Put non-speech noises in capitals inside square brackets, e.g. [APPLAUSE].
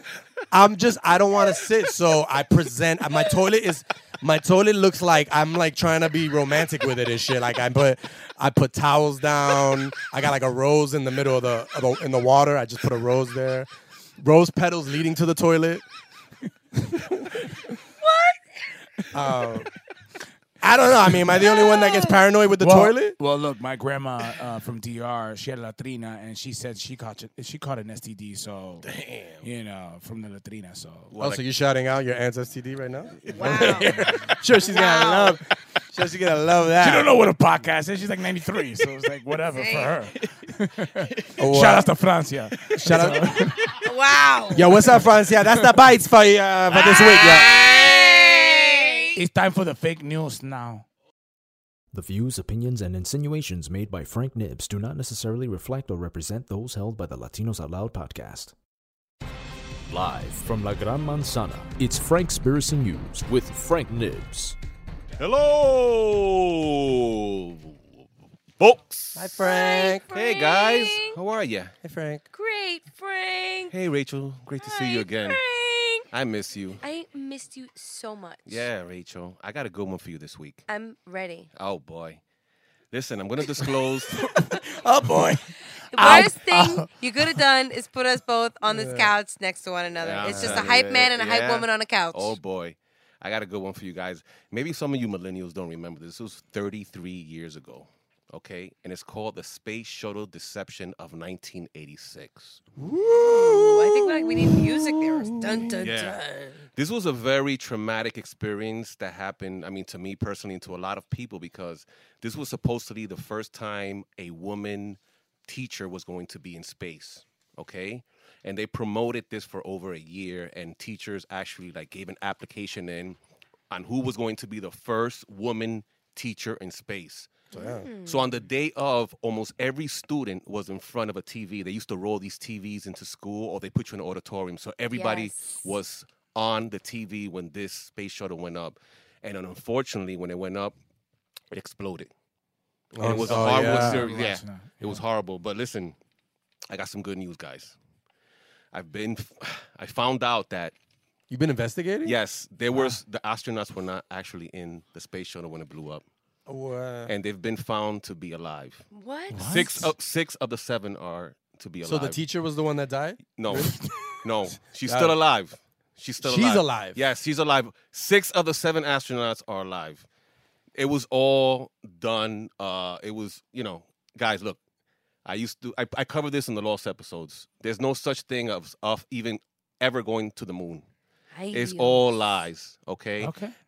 I'm just I don't want to sit, so I present. My toilet is my toilet looks like I'm like trying to be romantic with it and shit. Like I put I put towels down. I got like a rose in the middle of the, of the in the water. I just put a rose there. Rose petals leading to the toilet. what? Um, I don't know. I mean, am I the only one that gets paranoid with the Well- toilet? Well, look, my grandma uh, from DR, she had a latrina, and she said she caught it- she caught an STD. So damn, you know, from the latrina. So Oh, so you're shouting out your aunt's STD right now? Wow. [LAUGHS] sure, she's gonna Wow. love. Sure, she's gonna love that. She don't know what a podcast is. She's like 93, so it's like whatever for her. Oh, wow. Shout out to Francia. Shout out. wow. [LAUGHS] Yo, what's up, Francia? That's the bites for uh, for this week, yo. Ah. It's time for the fake news now. The views, opinions, and insinuations made by Frank Nibs do not necessarily reflect or represent those held by the Latinos Out Loud podcast. Live from La Gran Manzana, it's Frank Spiracy News with Frank Nibs. Hello, folks. Hi, Frank. Hey, guys. How are you? Hey, Frank. Great, Frank. Hey, Rachel. Great to see you again. I miss you. I missed you so much. Yeah, Rachel. I got a good one for you this week. I'm ready. Oh boy. Listen, I'm gonna disclose. oh boy. The worst [LAUGHS] thing you could have done is put us both on this couch next to one another. Yeah, it's I'm just a telling hype you, man and a hype yeah. woman on a couch. Oh boy, I got a good one for you guys. Maybe some of you millennials don't remember this. This was 33 years ago, okay? And it's called the Space Shuttle Deception of 1986. Ooh, I think like we need music there. Dun dun dun. This was a very traumatic experience that happened, I mean, to me personally and to a lot of people because this was supposed to be the first time a woman teacher was going to be in space, okay? And they promoted this for over a year and teachers actually like gave an application in on who was going to be the first woman teacher in space. Damn. So on the day of, almost every student was in front of a TV. They used to roll these TVs into school, or they put you in an auditorium. So everybody Yes. was on the TV when this space shuttle went up, and then unfortunately, when it went up, it exploded. And Oh, it was a oh, horrible yeah. series. Yeah, Watching that, it was horrible. But listen, I got some good news, guys. I've been, [SIGHS] I found out that You've been investigating? yes, there was the astronauts were not actually in the space shuttle when it blew up Oh, What? and they've been found to be alive. What? What? Six of six of the seven are to be alive. So the teacher was the one that died? No, Really? [LAUGHS] no, she's Got still it. alive. She's still She's alive. alive. Yes, she's alive. Six of the seven astronauts are alive. It was all done. Uh, it was you know, guys. Look, I used to. I, I covered this in the lost episodes. There's no such thing of of even ever going to the moon. It's Ay, all lies, okay? Okay.